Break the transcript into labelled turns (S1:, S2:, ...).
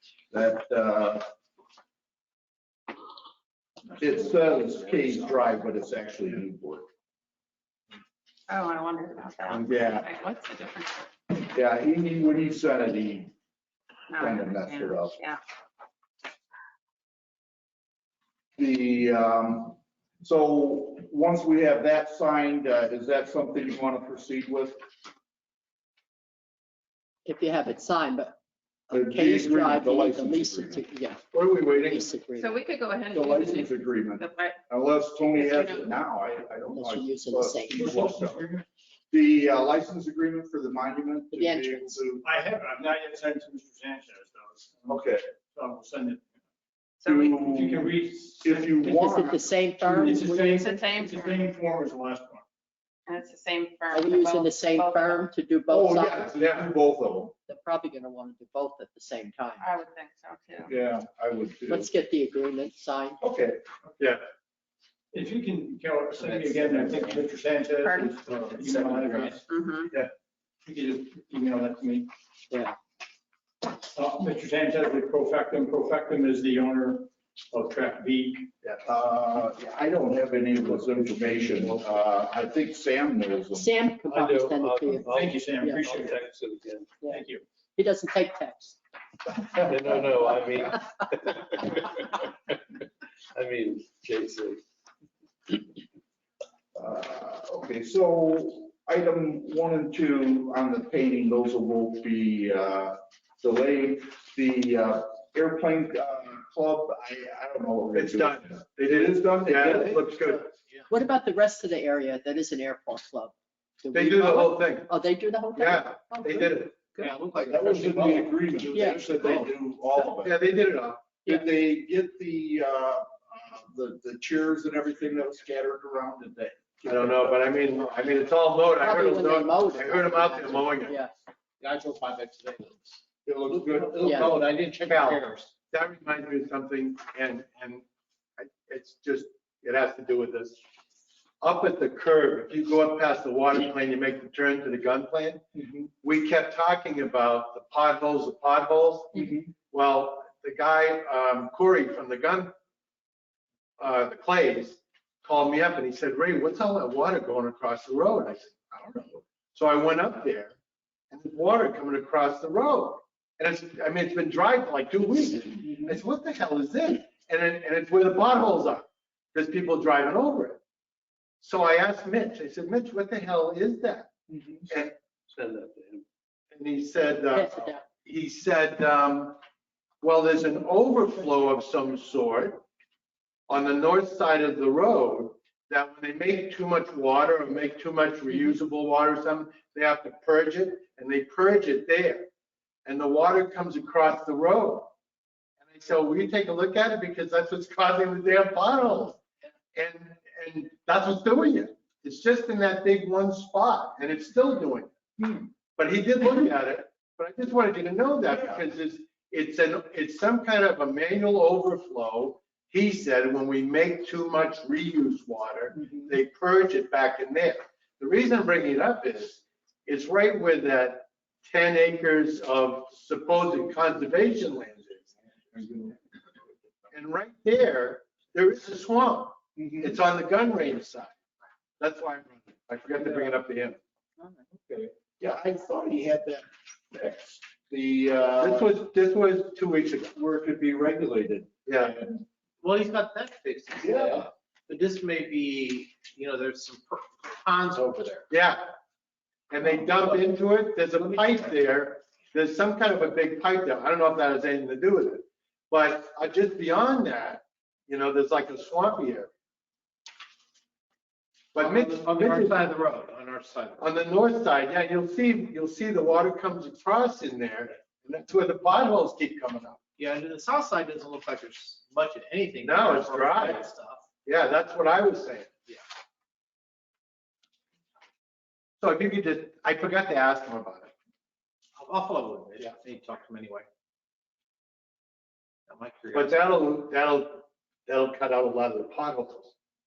S1: That, uh, it says Case Drive, but it's actually Newport.
S2: Oh, I wondered about that.
S1: Yeah,
S2: Like, What's the difference?
S1: yeah, he- he, when he said it, he
S2: Now I
S1: Kind of messed
S2: understand.
S1: it up.
S2: Yeah.
S1: The, um, so once we have that signed, uh, is that something you want to proceed with?
S3: if you have it signed, but
S1: The-
S3: a
S1: the
S3: case
S1: agreement,
S3: drive,
S1: the
S3: you need the
S1: license
S3: lease,
S1: agreement.
S3: agre- yeah,
S1: What are we waiting?
S3: lease
S2: So
S3: agreement,
S2: we could go ahead and
S1: The
S2: do the
S1: license
S2: next-
S1: agreement,
S2: the li-
S1: unless Tony has it now, I, I don't know.
S3: unless you're using the same.
S1: You're welcome. The uh, license agreement for the monument. to
S3: The
S1: be able
S3: entrance.
S1: to-
S4: I have, I've not yet sent it to Mr. Sanchez, though.
S1: Okay.
S4: So I will send it.
S2: So
S1: Hmm.
S2: we,
S4: If you can
S1: To-
S4: read.
S1: If you
S3: Is it the
S1: want,
S3: same firm?
S4: It's the same,
S2: It's the same
S4: it's the same form as the last one.
S2: and it's the same firm.
S3: Are we
S2: for
S3: using the
S2: both-
S3: same
S2: both of them.
S3: firm to do
S1: oh,
S3: both
S1: yeah,
S3: sides?
S1: yeah, both of
S3: They're probably gonna wanna do both at the same time.
S2: I would think so too.
S1: them. Yeah, I would too.
S3: Let's get the agreement signed.
S1: Okay, yeah.
S4: If you can, Carol, send me again, I think Mr. Sanchez.
S2: Pardon?
S4: uh, email address.
S2: Mm-hmm.
S4: You can just email that to me.
S3: Yeah.
S4: Uh, Mr. Sanchez with Profectum. Profectum is the owner of Track B.
S1: Uh, I don't have any of this information. Uh, I think Sam knows them.
S3: Sam could
S5: I
S3: probably
S5: do.
S3: send it to you.
S5: I'll-
S4: Thank you, Sam.
S3: Yeah.
S5: I'll
S4: Appreciate that.
S5: text it again.
S4: Thank you.
S3: He doesn't take text.
S5: No, no, I mean. I mean, Jason.
S1: Uh, Okay, so item one and two on the painting, those will be uh, delayed. The uh, airplane uh, club, I, I don't know. what we're gonna
S6: It's
S1: do.
S6: done.
S1: It is done?
S6: Yeah, it looks good.
S3: What about the rest of the area that is an airport club?
S6: They
S3: we
S6: do the
S3: know it?
S6: whole thing.
S3: Oh, they do the whole thing? Oh,
S6: Yeah,
S5: Oh,
S6: They did it.
S5: Yeah, it looked
S1: That was in the agreement.
S3: Yeah.
S1: They said they do all of it.
S6: Yeah, they did it all.
S1: Did they get the, uh, uh, the the chairs and everything that was scattered around today?
S6: I don't know, but I mean, I mean, it's all mowed. I heard
S3: Probably
S6: them,
S3: when they
S6: mowing-
S3: mowed it.
S6: I heard them out there mowing it.
S3: Yeah,
S7: I drove by that today.
S1: It looks
S7: It
S1: good.
S7: looked
S3: Yeah.
S7: cold. I didn't check the
S6: Cal.
S7: cameras.
S6: That reminds me of something and, and I- it's just, it has to do with this. Up at the curb, if you go up past the water plant, you make the turn to the gun plant.
S5: Mm-hmm.
S6: We kept talking about the potholes, the potholes.
S5: Mm-hmm.
S6: Well, the guy, um, Corey from the gun, uh, the Clays, called me up and he said, Ray, what's all that water going across the road? I said, I don't know. So I went up there and there's water coming across the road. And it's, I mean, it's been dry for like two weeks. I said, what the hell is this? And then, and it's where the potholes are, because people driving over it. So I asked Mitch, I said, Mitch, what the hell is that?
S5: Send that to him.
S6: And he said, uh,
S3: pass it down.
S6: he said, um, well, there's an overflow of some sort on the north side of the road that when they make too much water or make too much reusable water or something, they have to purge it and they purge it there. And the water comes across the road. And I said, will you take a look at it? Because that's what's causing the damn potholes. And, and that's what's doing it. It's just in that big one spot and it's still doing it. But he did look at it but I just wanted you to know that because it's, it's an, it's some kind of a manual overflow. He said, when we make too much reuse water, they purge it back in there. The reason I'm bringing it up is, it's right where that ten acres of supposed conservation land is. And right there, there is a swamp. It's on the gun range side. That's why I brought it. I forgot to bring it up to him.
S1: Yeah, I thought he had that fixed. The, uh,
S6: This was, this was two weeks ago.
S1: where it could be regulated.
S6: Yeah.
S7: Well, he's got that fixed. he's
S1: Yeah.
S7: there. But this may be, you know, there's some per- ponds over there.
S6: Yeah. And they dump into it, there's a pipe there, there's some kind of a big pipe there, I don't know if that has anything to do with it. But uh, just beyond that, you know, there's like a swamp here. But
S7: On
S6: Mitch,
S7: the- On the
S6: Mitch
S7: north
S6: is
S7: side of the road, on our side.
S6: on the north side, yeah, you'll see, you'll see the water comes across in there, and that's where the potholes keep coming up.
S7: Yeah, and the south side doesn't look like there's much of anything.
S6: No, it's
S7: Or that
S6: dry.
S7: Stuff.
S6: Yeah, that's what I was saying.
S7: Yeah.
S6: So if you could just, I forgot to ask him about it.
S7: I'll- I'll follow with him.
S6: Yeah.
S7: They talk to him anyway. That might figure
S6: But
S7: out-
S6: that'll, that'll, that'll cut out a lot of the potholes.